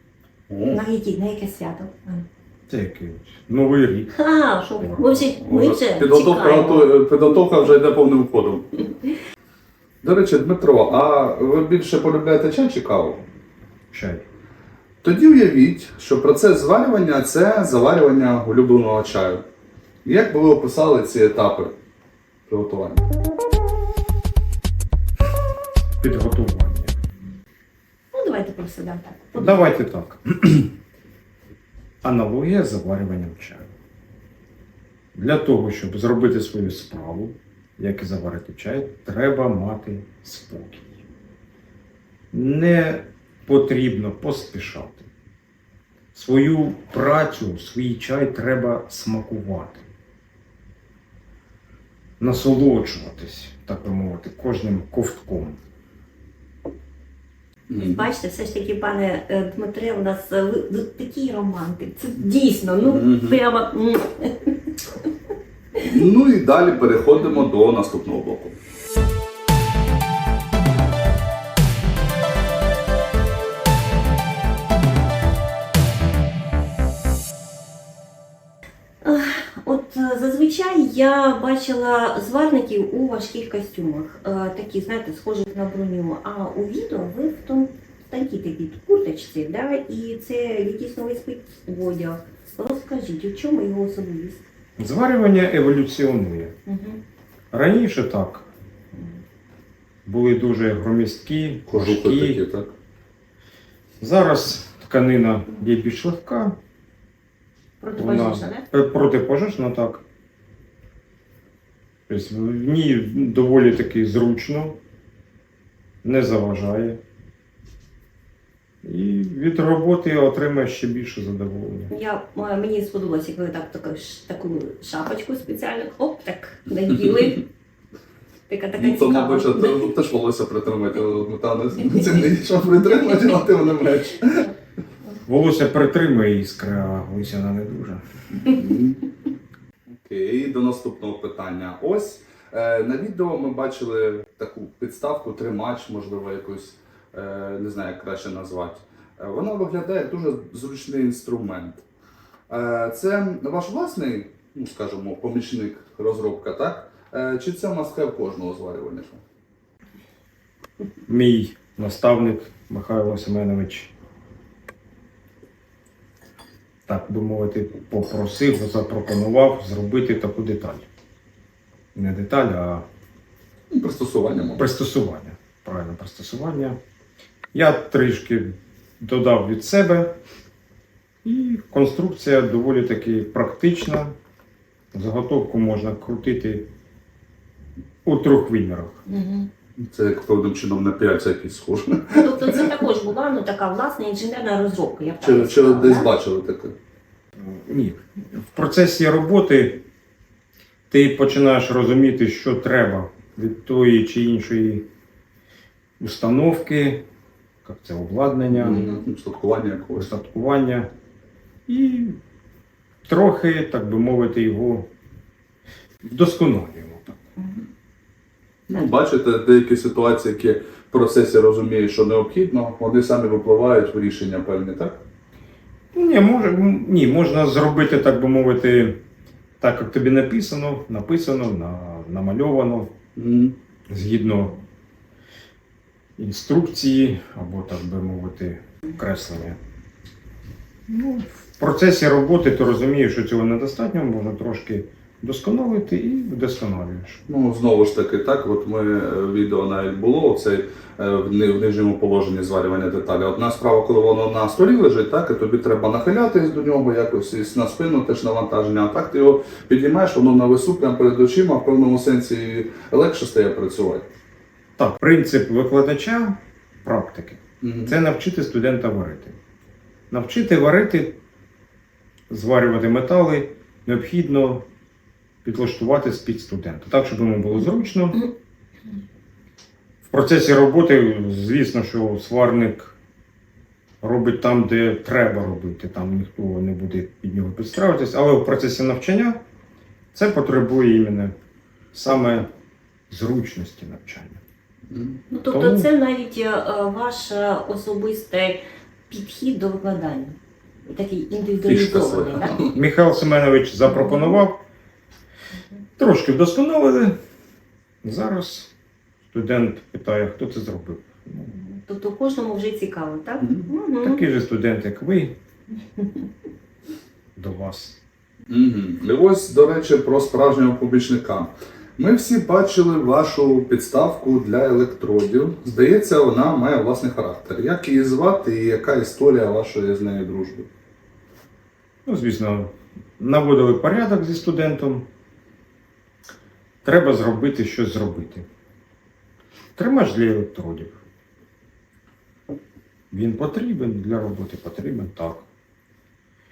На які, на яке свято? Це який Новий рік. А, що ви? Ми вже, ми вже Підготовка, чекаємо. готу- підготовка вже йде повним ходом. До речі, Дмитро, а ви більше полюбляєте чай чи каву? Чай. Тоді уявіть, що процес зварювання це заварювання улюбленого чаю. Як би ви описали ці етапи приготування? Підготування. Ну, давайте просто дам так. Давайте так. Аналогія з заварюванням чаю. Для того, щоб зробити свою справу, як і заварити чай, треба мати спокій. Не потрібно поспішати. Свою працю, свій чай треба смакувати. Насолоджуватись, так би мовити, кожним ковтком. Бачите, все ж таки, пане е, Дмитре, у нас е, ви- такий романтик. Це дійсно, ну прямо. Ну і далі переходимо до наступного блоку. Я бачила зварників у важких костюмах, е, такі, знаєте, схожих на броню. А у відео ви в тому в такій такій курточці, да? і це якийсь новий спецодяг. Розкажіть, у чому його особливість? Зварювання еволюціонує. Угу. Раніше так. Були дуже громісткі, Кожухи важкі. такі, так? Зараз тканина є більш легка, Протипожежна, да? е, протипожежна, так. Тобто в ній доволі таки зручно, не заважає. І від роботи отримаєш ще більше задоволення. Я, е, мені сподобалося, як ви так, таку, таку шапочку спеціально, оп, так, наділи. Така така Ну, то, цікава. мабуть, що ти теж волосся притримати. Метал це не нічого притримати, а ти мене меч. Волосся притримує іскри, а лисяна не дуже. Окей, до наступного питання. Ось е, на відео ми бачили таку підставку, тримач, можливо, якусь, е, не знаю, як краще назвати. Е, вона виглядає дуже зручний інструмент. Це ваш власний, ну скажімо, помічник розробка, так? Чи це мастхев кожного зварювальника? Мій наставник Михайло Семенович так би мовити, попросив, запропонував зробити таку деталь. не деталь, а Ну, Пристосування може. пристосування. Правильно, пристосування. Я трішки додав від себе. І конструкція доволі таки практична. Заготовку можна крутити у трьох вимірах. Мгм. Це як певним чином на п'ять якийсь схоже. Тобто це також була ну, така власна інженерна розробка. Я б так Чи, чи сказала, десь да? бачили таке? Ні. В процесі роботи ти починаєш розуміти, що треба від тої чи іншої установки, як це обладнання, Мгм. Устаткування якогось. устаткування. І трохи, так би мовити, його вдосконалюємо. Ну, бачите, деякі ситуації, які в процесі розуміють, що необхідно, вони самі випливають в рішення певні, так? Ні, може, ні, можна зробити, так би мовити, так, як тобі написано, написано, на, намальовано. Мгм. згідно інструкції або, так би мовити, креслення. Ну, в процесі роботи ти розумієш, що цього недостатньо, можна трошки вдосконалити і вдосконалюєш. Ну, знову ж таки, так, от ми е, відео навіть було оцей е, в нижньому положенні зварювання деталі. Одна справа, коли воно на столі лежить, так, і тобі треба нахилятись до нього якось на спину теж навантаження. А так ти його підіймаєш, воно на вису прямо перед очима, в певному сенсі легше стає працювати. Так, принцип викладача практики Мгм. це навчити студента варити. Навчити варити, зварювати метали необхідно підлаштувати з-під студента, так, щоб йому було зручно. В процесі роботи, звісно, що сварник робить там, де треба робити, там ніхто не буде під нього підстраюватись, але в процесі навчання це потребує іменно саме зручності навчання. Ну, тобто Тому- це навіть е, е, ваш е, особистий підхід до викладання. Такий індивідуалізований, так? Михайло Семенович запропонував, трошки вдосконалили. Зараз студент питає, хто це зробив. Тобто кожному вже цікаво, так? Мгм. Такий же студент, як ви, до вас. Мгм. І ось, до речі, про справжнього помічника. Ми всі бачили вашу підставку для електродів. Здається, вона має власний характер. Як її звати і яка історія вашої з нею дружби? Ну, звісно, наводили порядок зі студентом. Треба зробити щось зробити. Тримач для електродів. Він потрібен для роботи, потрібен так.